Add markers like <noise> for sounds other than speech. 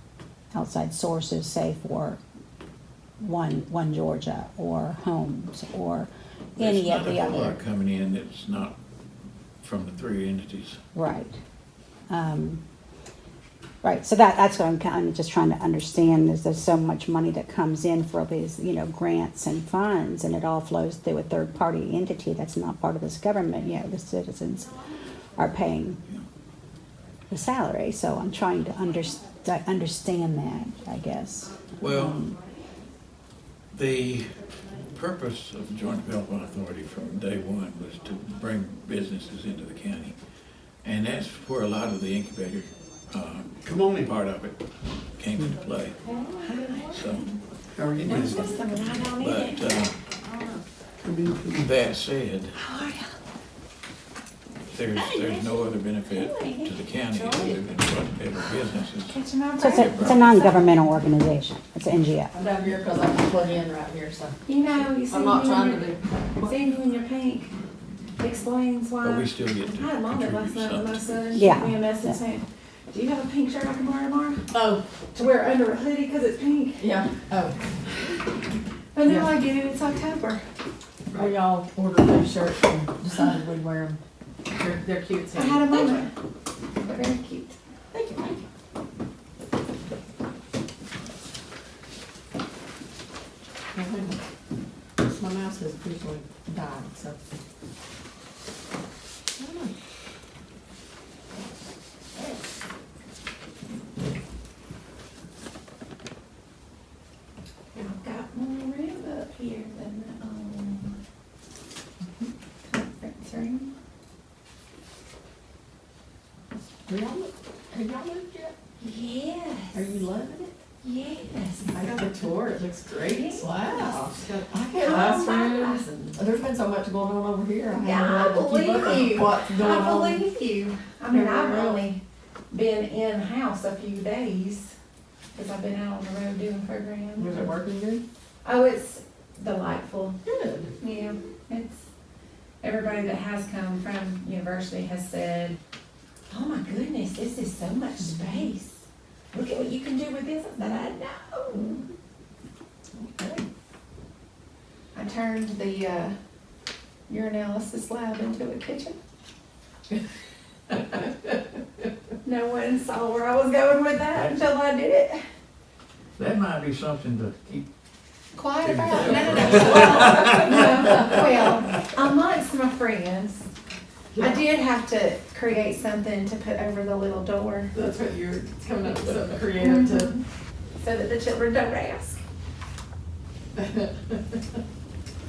outside sources, say for one, one Georgia, or homes, or any of the There's not a whole other. lot coming in that's not from the three entities. Right. Um, Right, so that, that's what I'm kind of just trying to understand, is there's so much money that comes in for all these, you know, grants and funds, and it all flows through a third-party entity that's not part of this government, yet the citizens are paying you know. the salary, so I'm trying to under, to understand that, I guess. Well, Um, the purpose of Joint Development Authority from day one was to bring businesses into the county. And that's where a lot of the incubator, uh, Come on in. part of it came into play. So, How are you doing? but, uh, Come in, come in. That said, there's, there's no other benefit to the county other than what better businesses. So it's a, it's a non-governmental organization, it's an NGO. I'm down here because I can plug in right here, so You know, you see, I'm not you trying in to your- do. seeing you in your pink explains why. But we still get to I had mom last contribute night, and my something. son Yeah. sent me a message saying, do you have a pink shirt I can borrow tomorrow? Oh, To wear under a hoodie because it's pink. yeah, oh. But Yeah. now I get it, it's October. We all ordered those shirts and decided we'd wear them. They're, they're cute, so. I had a moment. They're very cute. Thank you, thank you. Now, wait a minute. My mouse has officially died, so. I don't know. I've got more room up here than the, um, conference room. Do y'all look, have y'all looked yet? Are Yes, you loving it? yes. I got the tour, it looks great. Yes. Wow. I Oh, get my. classrooms and, there's been so much going on over here. I Yeah, I haven't been able to believe keep up with you. What's going I on. believe you. I mean, I've Everywhere. only been in-house a few days, because I've been out on the road doing Was it programs. working good? Oh, it's delightful, Good. yeah, it's, everybody that has come from university has said, oh my goodness, this is so much space. Look at what you can do with this, that I said, "I know. Okay. I turned the, uh, urinalysis lab into a kitchen. <laughs> No one saw where I was going with that until I did it. That might be something to keep, Quiet Dude, about it. yeah. No, no, no. Well, <laughs> no, well, amongst my friends, I did have to create something to put over the little door Mm-hmm. That's what you're coming up with something creative to. so that the children don't ask.